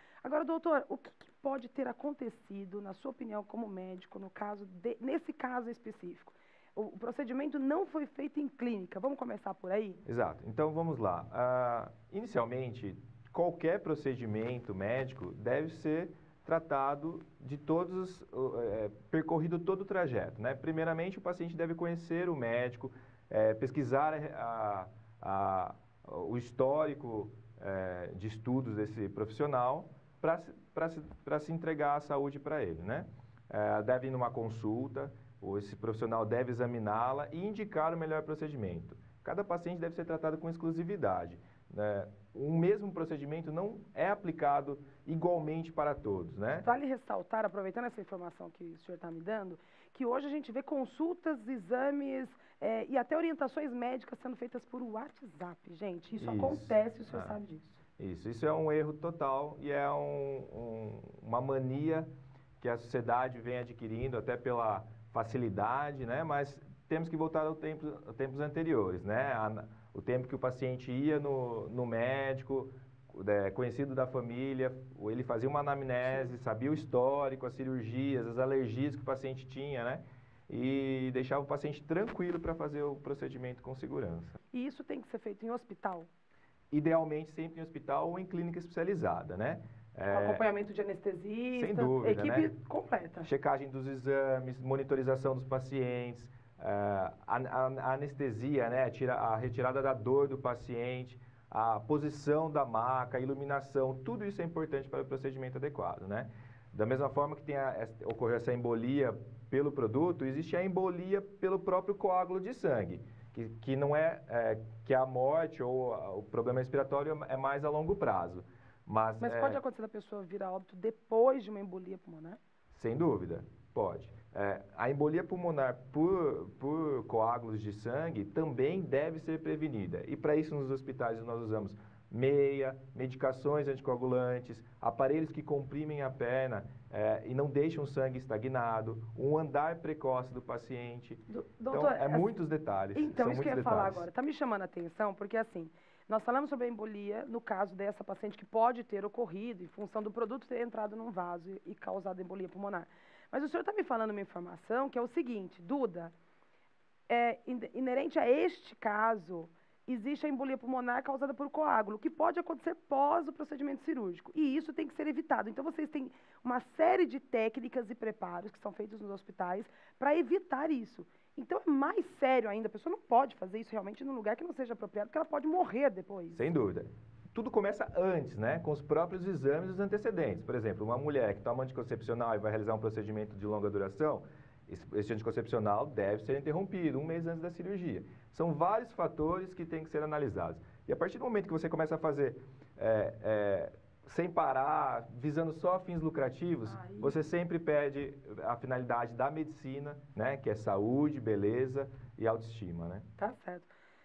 Agora, doutor, o que, que, pode ter acontecido, na sua opinião, como médico, no caso de, nesse caso específico? O, procedimento não foi feito em clínica. Vamos começar por aí? Exato. Então, vamos lá. Uh, inicialmente, qualquer procedimento médico deve ser tratado de todos, uh, é, percorrido todo o trajeto. Né? Primeiramente, o paciente deve conhecer o médico, é, pesquisar a, a, o histórico é, de estudos desse profissional para se entregar a saúde para ele, né? É, deve ir numa consulta, ou esse profissional deve examiná-la e indicar o melhor procedimento. Cada paciente deve ser tratado com exclusividade. Né? Um mesmo procedimento não é aplicado igualmente para todos, né? Vale ressaltar, aproveitando essa informação que o senhor está me dando, que hoje a gente vê consultas, exames é, e até orientações médicas sendo feitas por WhatsApp, gente. Isso, Isso. acontece, o senhor ah. sabe disso. Isso, isso é um erro total e é um, um, uma mania que a sociedade vem adquirindo até pela facilidade, né? Mas temos que voltar ao tempo, aos tempos anteriores, né? A, o tempo que o paciente ia no, no médico, é, conhecido da família, ele fazia uma anamnese, sabia o histórico, as cirurgias, as alergias que o paciente tinha, né? E deixava o paciente tranquilo para fazer o procedimento com segurança. E isso tem que ser feito em hospital? idealmente sempre em hospital ou em clínica especializada, né? É, acompanhamento de anestesista, sem dúvida, equipe né? completa. Checagem dos exames, monitorização dos pacientes, é, a, a, a, anestesia, né? a retirada da dor do paciente, a posição da maca, a iluminação, tudo isso é importante para o procedimento adequado, né? Da mesma forma que tem a, ocorreu essa embolia pelo produto, existe a embolia pelo próprio coágulo de sangue que, que não é, é, que a morte ou o problema respiratório é mais a longo prazo. Mas, Mas é, pode acontecer da pessoa vir a óbito depois de uma embolia pulmonar? Sem dúvida, pode. É, a embolia pulmonar por, por coágulos de sangue também deve ser prevenida. E para isso nos hospitais nós usamos meia, medicações anticoagulantes, aparelhos que comprimem a perna é, e não deixam o sangue estagnado, um andar precoce do paciente. Do, doutor, então, é assim, muitos detalhes. Então, isso que eu ia detalhes. falar agora. Está me chamando a atenção, porque assim, nós falamos sobre a embolia no caso dessa paciente que pode ter ocorrido em função do produto ter entrado num vaso e, causado embolia pulmonar. Mas o senhor está me falando uma informação que é o seguinte, Duda, é, inerente a este caso, existe a embolia pulmonar causada por coágulo, que pode acontecer pós o procedimento cirúrgico. E isso tem que ser evitado. Então, vocês têm uma série de técnicas e preparos que são feitos nos hospitais para evitar isso. Então, é mais sério ainda. A pessoa não pode fazer isso realmente num lugar que não seja apropriado, porque ela pode morrer depois. Sem dúvida. Tudo começa antes, né? Com os próprios exames e os antecedentes. Por exemplo, uma mulher que toma anticoncepcional e vai realizar um procedimento de longa duração, esse anticoncepcional deve ser interrompido um mês antes da cirurgia. São vários fatores que têm que ser analisados. E a partir do momento que você começa a fazer é, é, sem parar, visando só fins lucrativos, Aí. você sempre perde a finalidade da medicina, né? Que é saúde, beleza e autoestima, né? Tá certo.